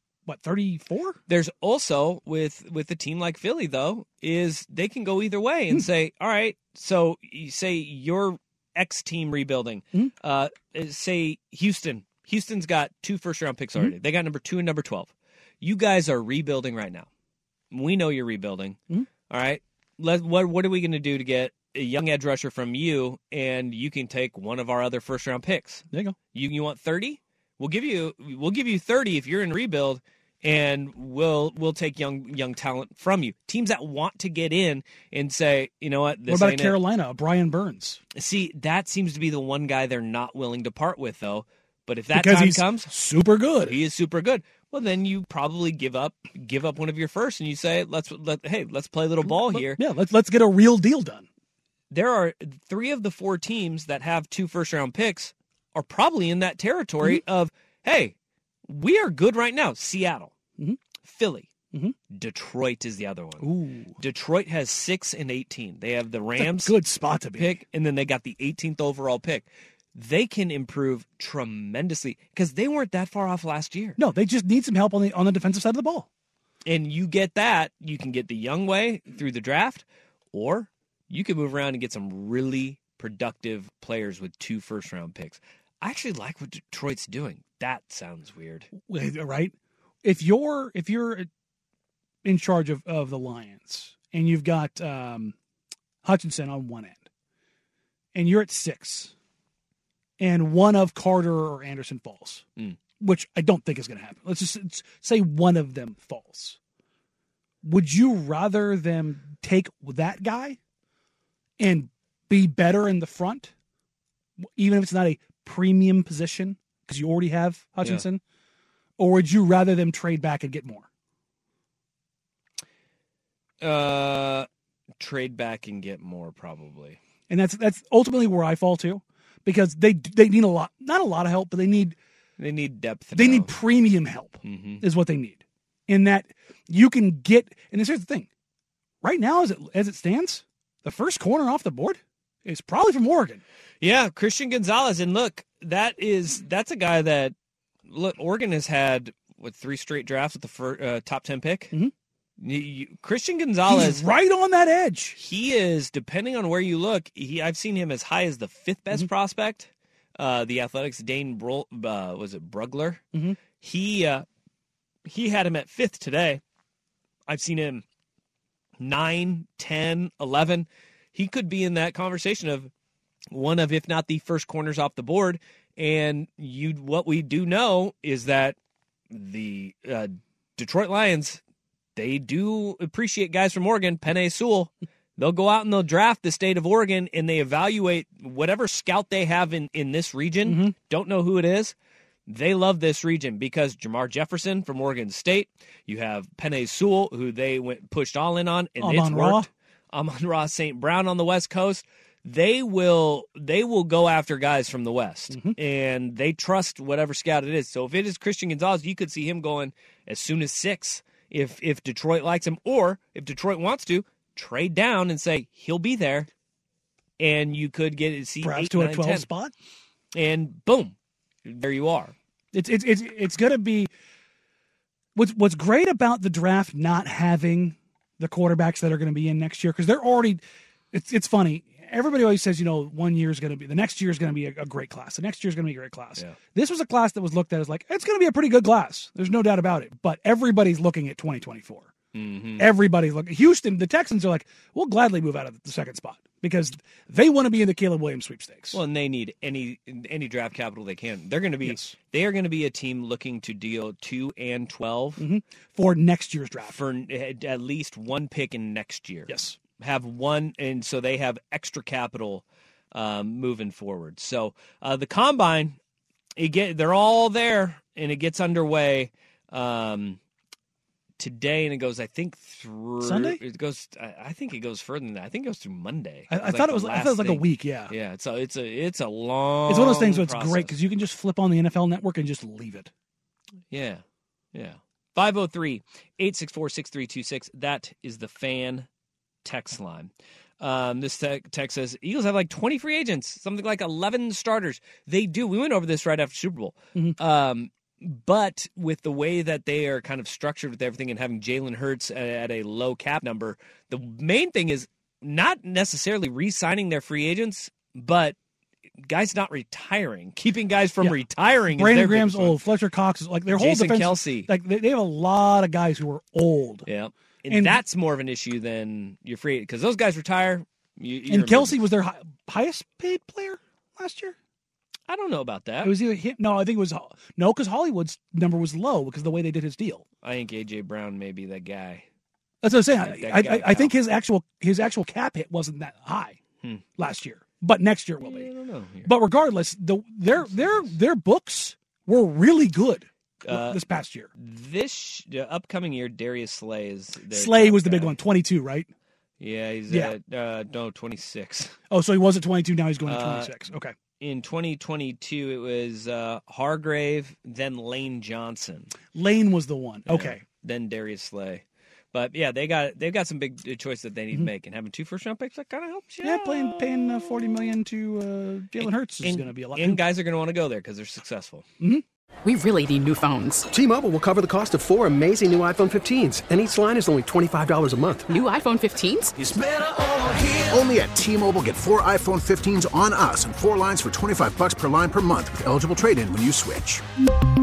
what thirty four? There's also with with a team like Philly though is they can go either way and say, all right, so you say your X team rebuilding. Uh, say Houston. Houston's got two first round picks already. They got number two and number twelve. You guys are rebuilding right now. We know you're rebuilding. All right. Let, what what are we going to do to get a young edge rusher from you, and you can take one of our other first round picks? There you go. You you want thirty? We'll give you we'll give you thirty if you're in rebuild, and we'll we'll take young young talent from you. Teams that want to get in and say, you know what, this what about ain't it. Carolina? Brian Burns See, that seems to be the one guy they're not willing to part with, though. But if that because time he's comes, super good. he is super good. Well, then you probably give up give up one of your first, and you say, let's let hey, let's play a little ball here. Yeah, let's let's get a real deal done. there are three of the four teams that have two first round picks are probably in that territory Mm-hmm. of hey we are good right now seattle philly detroit is the other one Mm-hmm. Ooh, detroit has 6 and 18 they have the rams good spot to be. pick and then they got the 18th overall pick they can improve tremendously because they weren't that far off last year No, they just need some help on the on the defensive side of the ball. and you get that, you can get the young way through the draft, or you can move around and get some really productive players with two first round picks. I actually like what Detroit's doing. That sounds weird. Wait, right? If you're if you're in charge of, of the Lions and you've got um, Hutchinson on one end, and you're at six, and one of Carter or Anderson falls, Mm. which I don't think is going to happen. Let's just s- say one of them falls. Would you rather them take that guy and be better in the front, even if it's not a premium position because you already have Hutchinson? Or would you rather them trade back and get more? Uh, trade back and get more probably. and that's that's ultimately where I fall to, because they they need a lot, not a lot of help, but they need They need depth. they need premium help hmm is what they need. In that you can get, and this here's the thing, right now as it as it stands, the first corner off the board is probably from Oregon. Yeah, Christian Gonzalez, and look, that is that's a guy that look Oregon has had what three straight drafts with the fir- uh, top ten pick. Mhm. You- you- Christian He's Gonzalez right on that edge. He is, depending on where you look, he I've seen him as high as the fifth best prospect. Uh, the Athletics Dane Brol, uh, was it Brugler? Mhm. He uh, he had him at fifth today. I've seen him nine, ten, eleven. He could be in that conversation of one of, if not the first corners off the board. And you, what we do know is that the uh, Detroit Lions they do appreciate guys from Oregon, Penny Sewell. They'll go out and they'll draft the state of Oregon and they evaluate whatever scout they have in, in this region. Don't know who it is. They love this region because Jamar Jefferson from Oregon State. You have Penny Sewell, who they went pushed all in on, and it's Amon Ra. worked. Amon Ross St. Brown on the West Coast. They will they will go after guys from the West Mm-hmm. and they trust whatever scout it is. So if it is Christian Gonzalez, you could see him going as soon as six if if Detroit likes him, or if Detroit wants to, trade down and say he'll be there. And you could get it see perhaps eight, to a nine, 12 10, spot. and boom, there you are. It's it's it's it's going to be what's what's great about the draft not having the quarterbacks that are going to be in next year because they're already. It's it's funny. Everybody always says, you know, one year is going to be the next year is going to be a, a great class. The next year is going to be a great class. This was a class that was looked at as like it's going to be a pretty good class. There's no doubt about it. But everybody's looking at 2024. Mm-hmm. Everybody's looking. Houston, the Texans are like, we'll gladly move out of the second spot because they want to be in the Caleb Williams sweepstakes. Well, and they need any any draft capital they can. They're going to be they are going to be a team looking to deal two and 12 Mm-hmm. for next year's draft. for n- at at least one pick in next year. yes. have one, and so they have extra capital um, moving forward. So uh, the combine, it get they're all there, and it gets underway um, today, and it goes I think through Sunday? It goes I, I think it goes further than that. I think it goes through Monday. I, It's I like thought the it was. I last thought it was like thing. a week. Yeah. Yeah, it's a it's a it's a long. It's one of those things where it's great Um, process. because you can just flip on the NFL Network and just leave it. Yeah. Yeah. 503 864 6326. That is the fan text line. Um, this te- text says Eagles have like 20 free agents, something like 11 starters. They do. We went over this right after Super Bowl. Mm-hmm. Um, but with the way that they are kind of structured with everything and having Jalen Hurts at, at a low cap number, the main thing is not necessarily re signing their free agents, but guys not retiring, keeping guys from Yeah. retiring. is their Brandon Graham's biggest one. old. Fletcher Cox is like their whole Jason defense. Kelsey. Like they, they have a lot of guys who are old. Yeah, and, And- that's more of an issue than your free because those guys retire. You, you're And Kelsey was their hi- highest paid player last year. I don't know about that. It was either him. No, I think it was Ho- no because Hollywood's number was low because of the way they did his deal. I think AJ Brown may be that guy. That's what I'm saying. Like that I, I, guy, I, I think Cal. his actual his actual cap hit wasn't that high Hmm. last year, but next year it will I be. don't know. here. But regardless, the their their their books were really good Uh, this past year. This sh- the upcoming year, Darius Slay is their Slay top was the big guy. one, 22, right? Yeah, he's Yeah. at uh, no twenty six. Oh, so he was at 22, now he's going to Uh, 26. Okay. In 2022, it was uh, Hargrave, then Lane Johnson, Lane was the one. Okay. then Darius Slay. But yeah, they got they've got some big choice that they need to make, and having two first round picks that kind of helps. Mm-hmm. Yeah, playing paying uh, 40 million to uh, Jalen Hurts is And- going to be a lot. And guys are going to want to go there because they're successful. We really need new phones. T-Mobile will cover the cost of four amazing new iPhone 15s, and each line is only $25 a month. New iPhone 15s? Only at T-Mobile, get four iPhone 15s on us and four lines for 25 bucks per line per month with eligible trade-in when you switch.